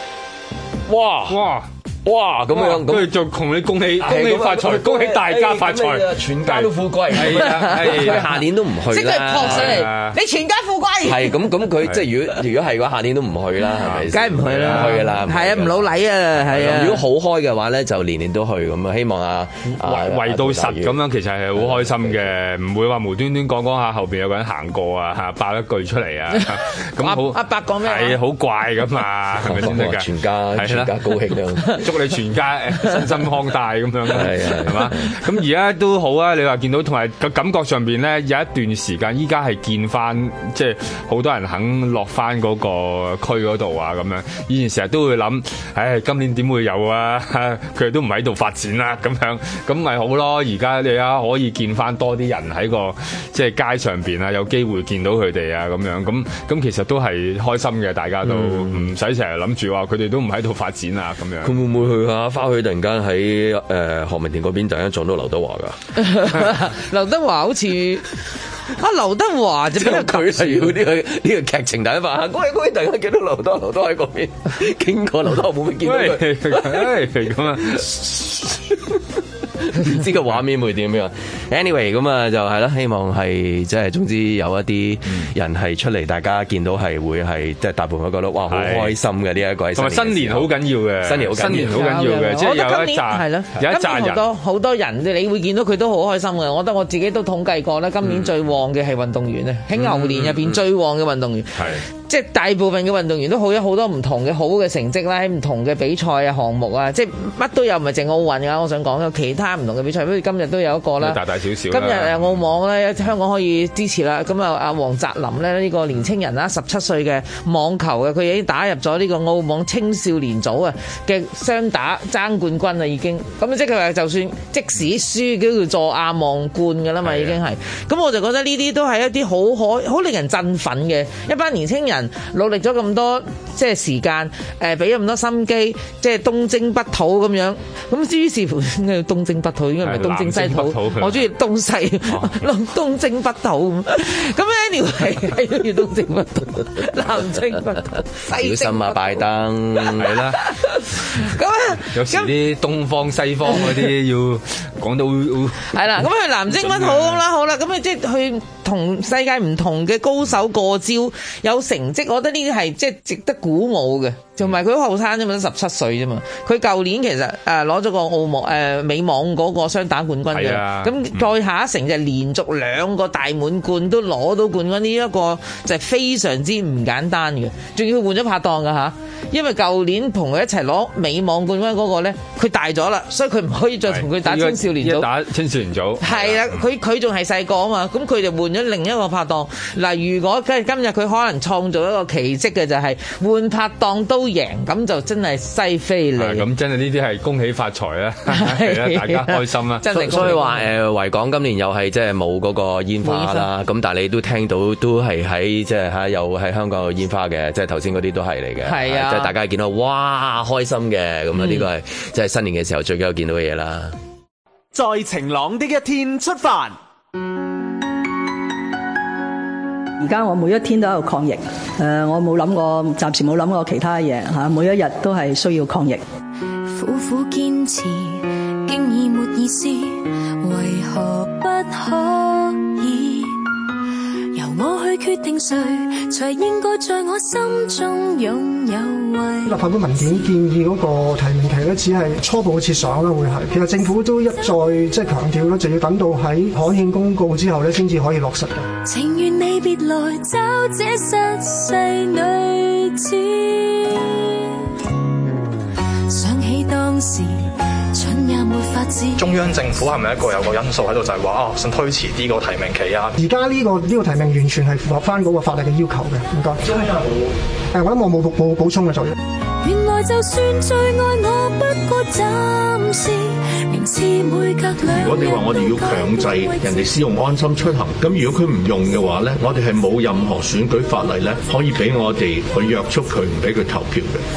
哇哇！哇咁樣跟住咁。就同你恭喜係恭喜咁啊發財，恭喜大家發哎咁你就財，全家都富貴。係啊係佢啊 下年都唔即去係佢啦。撲上係啊嚟，你全家富貴，係咁咁，佢即係如果如果係嘅話，下年都唔去啦，係咪先？梗係唔去啦，唔去㗎啦，唔去㗎啦係啊，唔老禮啊，係啊。如果好開嘅話咧，就年年都去咁啊！希望啊，啊圍圍到實咁。啊樣，其實係好開心嘅，唔會話無端端講講下後邊有個人行過啊，嚇爆一句出嚟 啊，咁好阿阿伯講咩啊係啊好怪噶嘛， 係咪先得哇㗎？啊全家係全啦 家高興啊！ 祝你全家誒身心康大咁樣，係係係嘛？ 咁而家都好啊！你話見到同埋個感覺上邊咧，有一段時間依家係見翻，即係好多人肯落翻嗰個區嗰度啊咁樣。以前成日都會諗，唉，今年點會有啊？ 佢哋都唔喺度發展啦，咁樣咁咪好咯。而家你啊可以見翻多啲人喺個即係街上邊啊，有機會見到佢哋啊咁樣。咁咁其實都係開心嘅，大家都嗯唔使成日諗住話佢哋都唔喺度發展啊咁樣佢。會唔會去下花墟？突然間喺誒何文田嗰邊突然間撞到劉德華㗎？ 劉德華好似啊，劉德華 就比較佢係要呢個呢個劇情大家發下，嗰位嗰位突然間見到劉德華，劉德華喺嗰邊經過，劉德華會唔會見到喂， 佢？咁啊， 唔 知個畫面會點樣？anyway 咁啊，就係啦，希望係即係總之有一啲人係出嚟，大家見到係會係即係大部分都覺得哇好開心嘅呢一個喺嘅時同候，埋新年好緊要嘅，新年好緊要新年好緊要嘅，即係我覺得有今一年係咯紮，有一今紮年好人。多好多人，你會見到佢都好開心嘅。我覺得我自己都統計過啦，今年最旺嘅係運動員啊，嗯喺牛年入邊最旺嘅運動員，係即係大部分嘅運動員都好咗好多唔同嘅好嘅成績啦，喺唔同嘅比賽啊、項目啊，即係乜都有，唔係淨奧運啊。我想講有其他唔同嘅比賽，好似今日都有一個啦，大大小小今啦日呃誒澳網咧，香港可以支持啦。咁啊，阿黃澤林咧呢個年青人啦，十七歲嘅網球嘅，佢已經打入咗呢個澳網青少年組啊嘅雙打爭冠軍啦，已經。咁即係話，就算即使輸都要做亞望冠㗎啦嘛，已經係。咁我就覺得呢啲都係一啲好可好令人振奮嘅一班年青人，努力咗咁多即係時間，誒俾咗咁多心機，即係東征北討咁樣。咁至於是乎應該要東征北討，應該唔係東征西南征北討討。我中意東西，哦東征北討咁。咁 anyway 係都要東征北討，南征北討，西征小心北啊，討拜。登係啦， 咁啊，有時啲東方西方嗰啲要講到係 啦，咁啊去南征北討咁啦，好啦，咁你啊即係去同世界唔同嘅高手過招，有成績，我覺得呢啲係即係值得鼓鼓舞嘅，同埋佢好後生啫嘛，十七歲啫嘛。佢舊年其實誒攞咗個澳網誒、呃美網嗰個雙打冠軍嘅係啊啦，咁、再下一城就連續兩個大滿貫都攞到冠軍，呢、一個就係非常之唔簡單嘅，仲要佢換咗拍檔㗎嚇。因為舊年同佢一齊攞美網冠軍嗰個咧，佢大咗啦，所以佢唔可以再同佢打青少年組一。打青少年組係啦，佢佢仲係細個啊嘛，咁佢就換咗另一個拍檔。嗱，如果今今日佢可能創造一個奇蹟嘅就係換拍檔都贏，咁就真係西非係利。啊咁真係呢啲係恭喜發財啦，係啊啊 啦，大家開心啦。真係所咁所以話誒維港今年又係即係冇嗰個煙花啦，咁但係你都聽到都係喺即係嚇有喺香港有煙花嘅，即係頭先嗰啲都係嚟嘅，係啊即係大家見到哇開心嘅咁啊，呢個係即係新年嘅時候最緊要見到嘅嘢啦。在晴朗的一天出發。而家我每一天都喺度抗疫，誒、呃我冇諗過，暫時冇諗過其他嘢嚇、每一日都係需要抗疫。苦苦堅持，經已沒意思，為何不可以？由我去決定誰才應該在我心中擁有位立。法會文件建議嗰個提名期咧，只係初步設想啊啦，會係其實政府都一再即係強調啦，就要等到喺刊憲公告之後咧，先至可以落實嘅。情願你別來找這失勢女子。想起當時，蠢也沒法子。中央政府係咪一個有個因素喺度，就係話啊，想推遲啲個提名期啊？而家呢個呢、個提名完全係符合翻嗰個法例嘅要求嘅，唔該。誒，我諗我冇補冇補充嘅作用。原來就算最愛我，不過暫時。明知每隔兩如果你話我哋要強制人哋使用安心出行，咁如果佢唔用嘅話咧，我哋係冇任何選舉法例咧可以俾我哋去約束佢，唔俾佢投票嘅。